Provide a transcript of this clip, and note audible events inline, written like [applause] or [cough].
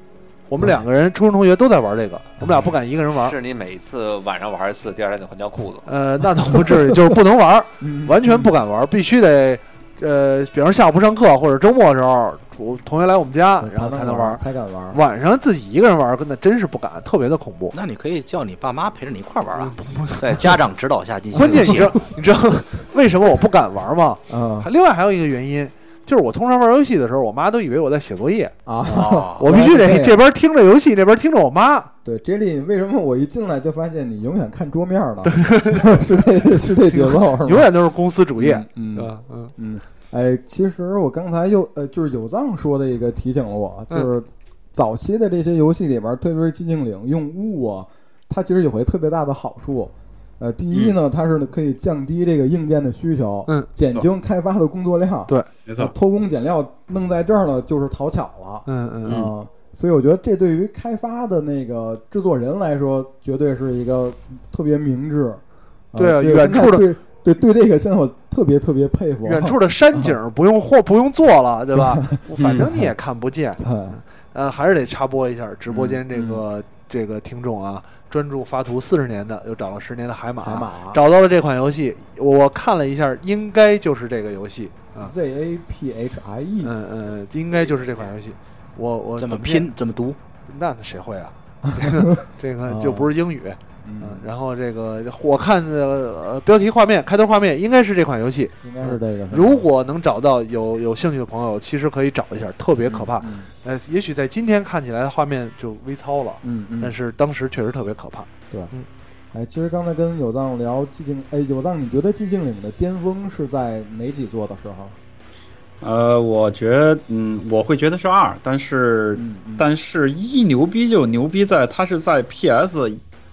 我们对两个人，初中同学都在玩这个，我们俩不敢一个人玩儿。是你每次晚上玩一次，第二天就换尿裤子。呃，那倒 [laughs] 不至于，就是不能玩儿，嗯完全不敢玩儿，必须得，呃，比方说下午不上课或者周末的时候，我同学来我们家，对然后才能能玩儿儿。才敢玩儿。晚上自己一个人玩儿，那真是不敢，特别的恐 [laughs] 怖。那你可以叫你爸妈陪着你一块儿玩啊，在家长指导下进行游关戏。键你知道，你知道为什么我不敢玩儿吗？ [laughs] 啊还另外还有一个原因，就是我通常玩游戏的时候，我妈都以为我在写作业，啊，哦，我必须原来得是这这边听着游戏，那边听着我妈。 [laughs] 对，Jelly，为什么我一进来就发现你永远看桌面儿呢？ [laughs] 是这是这节奏是吗？永远都是公司主业，嗯对嗯吧？嗯，嗯，哎，其实我刚才又呃，就是有藏说的一个提醒了我，啊就嗯是早期的这些游戏里边，特别是寂静岭用雾啊，它其实有回特别大的好处。呃，第一呢，它是可以降低这个硬件的需求，嗯，减轻开发的工作量。没啊错，偷工减料弄在这儿了，就是讨巧了。嗯嗯嗯，啊，所以我觉得这对于开发的那个制作人来说，绝对是一个特别明智。啊对啊所以我远现在处的对对对这个现在我特别特别佩服。啊远 [laughs] 处的山景不用或不用做了，对吧？反正你 [laughs] 也看不见。对，呃，还是得插播一下直播间这个这个听众啊，专注发图四十年的，又找了十年的海马，海马找到了这款游戏。我看了一下，应该就是这个游戏啊， Z A P H I E 嗯嗯，应该就是这款游戏。我我怎么念拼怎么读？那谁会啊？这个这个就不是英语，嗯嗯，然后这个我看呃标题画面、开头画面应该是这款游戏。应该是这个。如果能找到有有兴趣的朋友，其实可以找一下，特别可怕。嗯呃，也许在今天看起来画面就微糙了，嗯嗯，但是当时确实特别可怕。哎，其实刚才跟有藏聊寂静，哎，有藏，你觉得寂静岭的巅峰是在哪几座的时候？呃，我觉得，嗯，我会觉得是二，但是，嗯嗯但是一牛逼就牛逼在它是在 PS